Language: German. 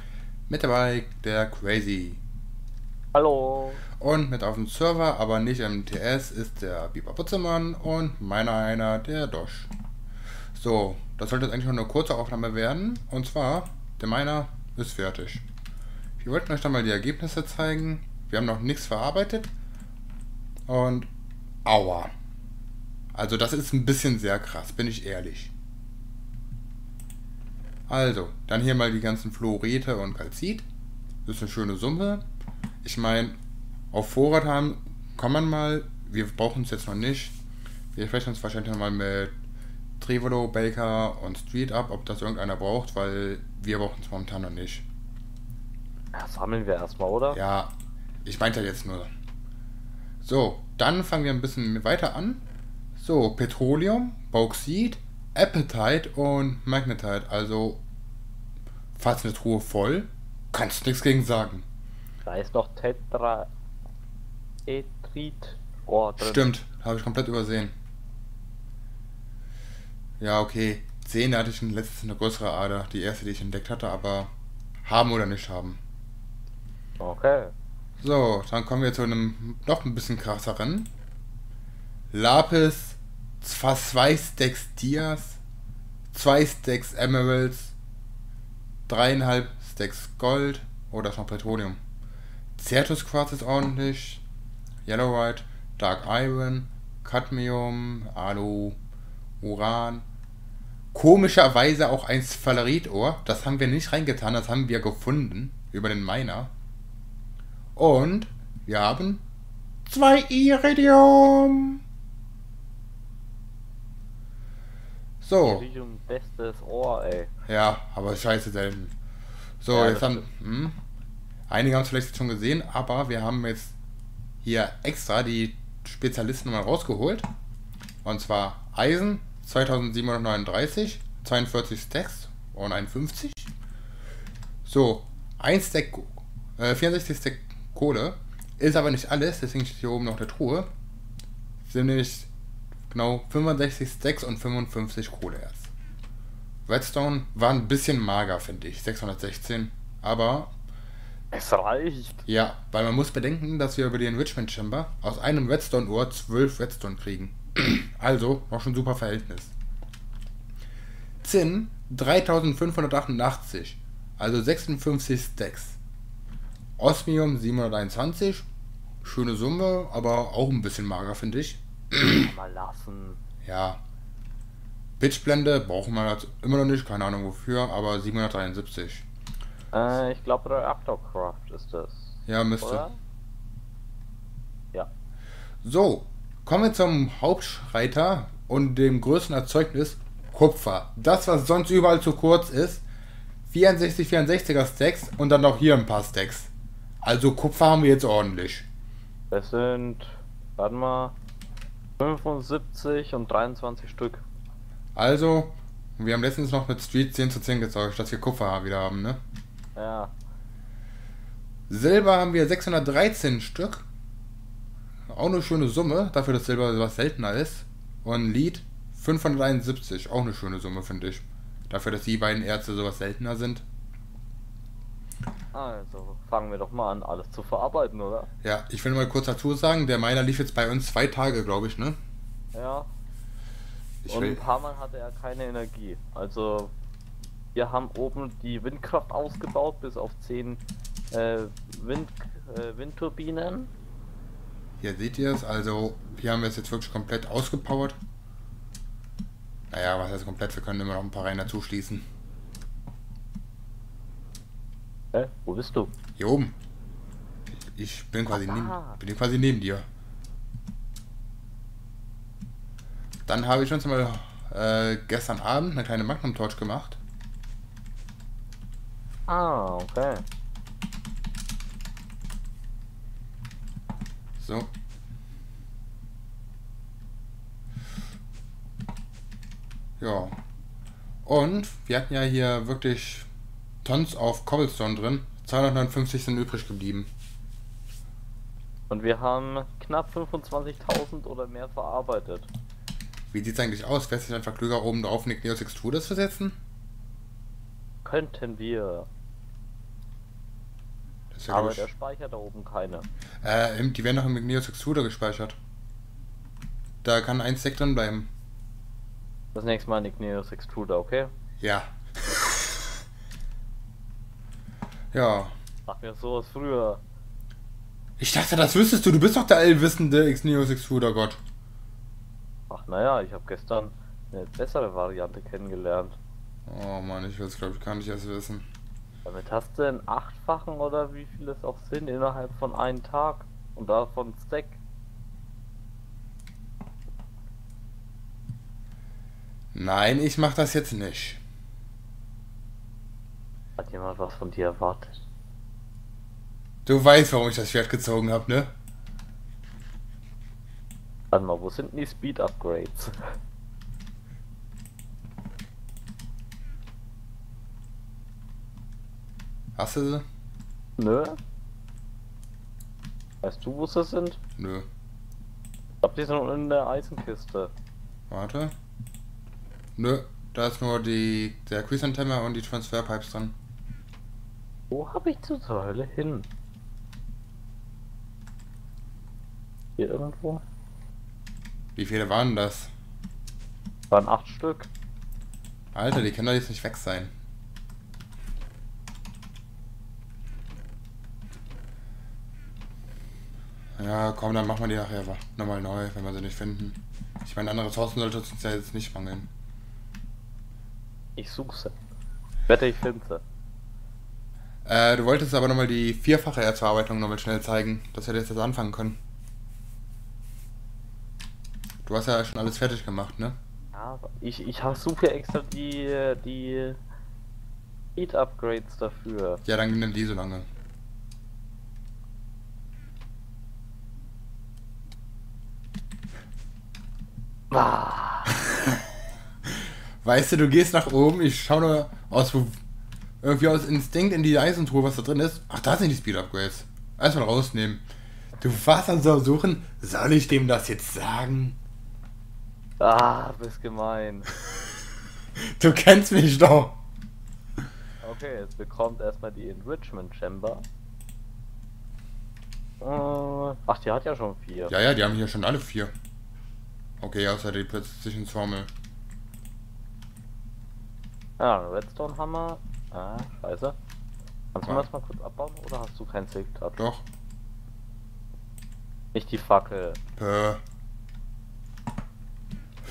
Mit dabei der Crazy. Hallo. Und mit auf dem Server, aber nicht im TS, ist der Biber Putzemann und meiner einer, der Dosch. So, das sollte jetzt eigentlich nur eine kurze Aufnahme werden. Und zwar, der meiner ist fertig. Wir wollten euch dann mal die Ergebnisse zeigen. Wir haben noch nichts verarbeitet. Und aua. Also das ist ein bisschen sehr krass, bin ich ehrlich. Also, dann hier mal die ganzen Fluorite und Calcit. Das ist eine schöne Summe. Ich meine, auf Vorrat haben kann man mal, wir brauchen es jetzt noch nicht. Wir sprechen uns wahrscheinlich nochmal mit Trivolo, Baker und Street ab, ob das irgendeiner braucht, weil wir brauchen es momentan noch nicht. Ja, sammeln wir erstmal, oder? Ja, ich meinte jetzt nur. So, dann fangen wir ein bisschen weiter an. So, Petroleum, Bauxit, Appetite und Magnetite. Also fast eine Truhe voll. Kannst nichts gegen sagen. Da ist noch Tetraetrit oh, drin. Stimmt, habe ich komplett übersehen. Ja, okay. 10 hatte ich letztens eine größere Ader, die erste, die ich entdeckt hatte, aber haben oder nicht haben. Okay. So, dann kommen wir zu einem noch ein bisschen krasseren. Lapis, zwei Stacks Dias, zwei Stacks Emeralds, dreieinhalb Stacks Gold oder noch Petroleum. Certus Quarz ist ordentlich, Yellowite, Dark Iron, Cadmium, Alu, Uran. Komischerweise auch ein Sphaleritohr. Das haben wir nicht reingetan, das haben wir gefunden über den Miner. Und wir haben zwei Iridium. So. Iridium bestes Ohr, ey. Ja, aber scheiße selten. So, Ja, jetzt haben. Hm, einige haben es vielleicht schon gesehen, aber wir haben jetzt hier extra die Spezialisten mal rausgeholt. Und zwar Eisen 2739, 42 Stacks und 51. So, ein Stack, äh, 64 Stack Kohle. Ist aber nicht alles, deswegen steht hier oben noch eine Truhe. Sind nämlich genau 65 Stacks und 55 Kohleerz. Redstone war ein bisschen mager, finde ich. 616. Aber Es reicht. ja, weil man muss bedenken, dass wir über die Enrichment Chamber aus einem Redstone-Ohr 12 Redstone kriegen. also noch schon super Verhältnis. Zinn 3588, also 56 Stacks. Osmium 721, schöne Summe, aber auch ein bisschen mager, finde ich. Mal lassen. Ja. Pitchblende brauchen wir immer noch nicht, keine Ahnung wofür, aber 773. Äh, ich glaube Reactorcraft ist das. Ja, müsste. Oder? Ja. So, kommen wir zum Hauptschreiter und dem größten Erzeugnis Kupfer. Das, was sonst überall zu kurz ist. 64 64er Stacks und dann noch hier ein paar Stacks. Also Kupfer haben wir jetzt ordentlich. Es sind, warte mal, 75 und 23 Stück. Also, wir haben letztens noch mit Street 10 zu 10 gezeugt, dass wir Kupfer wieder haben, ne? Ja. Silber haben wir 613 Stück. Auch eine schöne Summe, dafür, dass Silber etwas seltener ist. Und Lead 571, auch eine schöne Summe, finde ich. Dafür, dass die beiden Erze sowas seltener sind. Also, fangen wir doch mal an, alles zu verarbeiten, oder? Ja, ich will mal kurz dazu sagen, der Miner lief jetzt bei uns zwei Tage, glaube ich, ne? Ja. Ich und will, ein paar Mal hatte er keine Energie. Also, wir haben oben die Windkraft ausgebaut bis auf 10 äh, Wind, äh, Windturbinen. hier seht ihr es, also wir haben es jetzt wirklich komplett ausgepowert. Naja, was heißt komplett, wir können immer noch ein paar Reihen dazu schließen. Hä? Wo bist du? Hier oben. Ich bin quasi, Ah. neben, bin quasi neben dir. Dann habe ich uns mal äh, gestern Abend eine kleine Magnum Torch gemacht. Ah, okay. So. Ja. Und wir hatten ja hier wirklich Tons auf Cobblestone drin. 259 sind übrig geblieben. Und wir haben knapp 25.000 oder mehr verarbeitet. Wie sieht's eigentlich aus? Wäre es nicht einfach klüger, oben drauf eine Neos Extruders zu setzen? Könnten wir. Ja, aber der ich, speichert da oben keine. äh, die werden doch im Neos Extruder gespeichert. Da kann ein Stack drin bleiben. Das nächste Mal Igneous Extruder, okay? Ja. Ja. Sag mir sowas früher. Ich dachte, das wüsstest du. Du bist doch der allwissende Neos Extruder Gott. Ach naja, ich habe gestern eine bessere Variante kennengelernt. Oh Mann, ich will es glaube ich gar nicht erst wissen. Damit hast du einen achtfachen oder wie viel es auch sind innerhalb von einem Tag. Und davon Stack. Nein, ich mach das jetzt nicht. Hat jemand was von dir erwartet? Du weißt, warum ich das Schwert gezogen habe, ne? Warte mal, wo sind denn die Speed Upgrades? Hast du sie? Nö? Weißt du, wo sie sind? Nö. Ich glaub, die sind unten in der Eisenkiste. Warte. Nö, da ist nur die, der Quiz-Antenna und die Transferpipes dran. Wo habe ich zur Hölle hin? Hier irgendwo? Wie viele waren das? Waren acht Stück. Alter, die können doch jetzt nicht weg sein. Ja, komm, dann machen wir die nachher nochmal neu, wenn wir sie nicht finden. Ich meine, andere Ressourcen sollte uns ja jetzt nicht mangeln. Ich suche sie. Wette, ich finde sie. Äh, du wolltest aber nochmal die vierfache Erzverarbeitung nochmal schnell zeigen, dass wir das jetzt anfangen können. Du hast ja schon alles fertig gemacht, ne? Ja, ich, ich suche extra die, die Upgrades dafür. Ja, dann nimm die so lange. Ah, Weißt du, du gehst nach oben, ich schau nur aus, irgendwie aus Instinkt in die Eisentruhe, was da drin ist. Ach, da sind die Speed Upgrades. Erstmal rausnehmen. Du warst dann so suchen, soll ich dem das jetzt sagen? ah, bist gemein. Du kennst mich doch. Okay, jetzt bekommt erstmal die Enrichment Chamber. Äh, ach, die hat ja schon vier. Ja, ja, die haben hier schon alle vier. Okay, außer die plötzlichen Formel. Ein Redstone Hammer. Ah, scheiße. Kannst du Ja. das mal kurz abbauen oder hast du kein Silk Doch. Nicht die Fackel. Äh.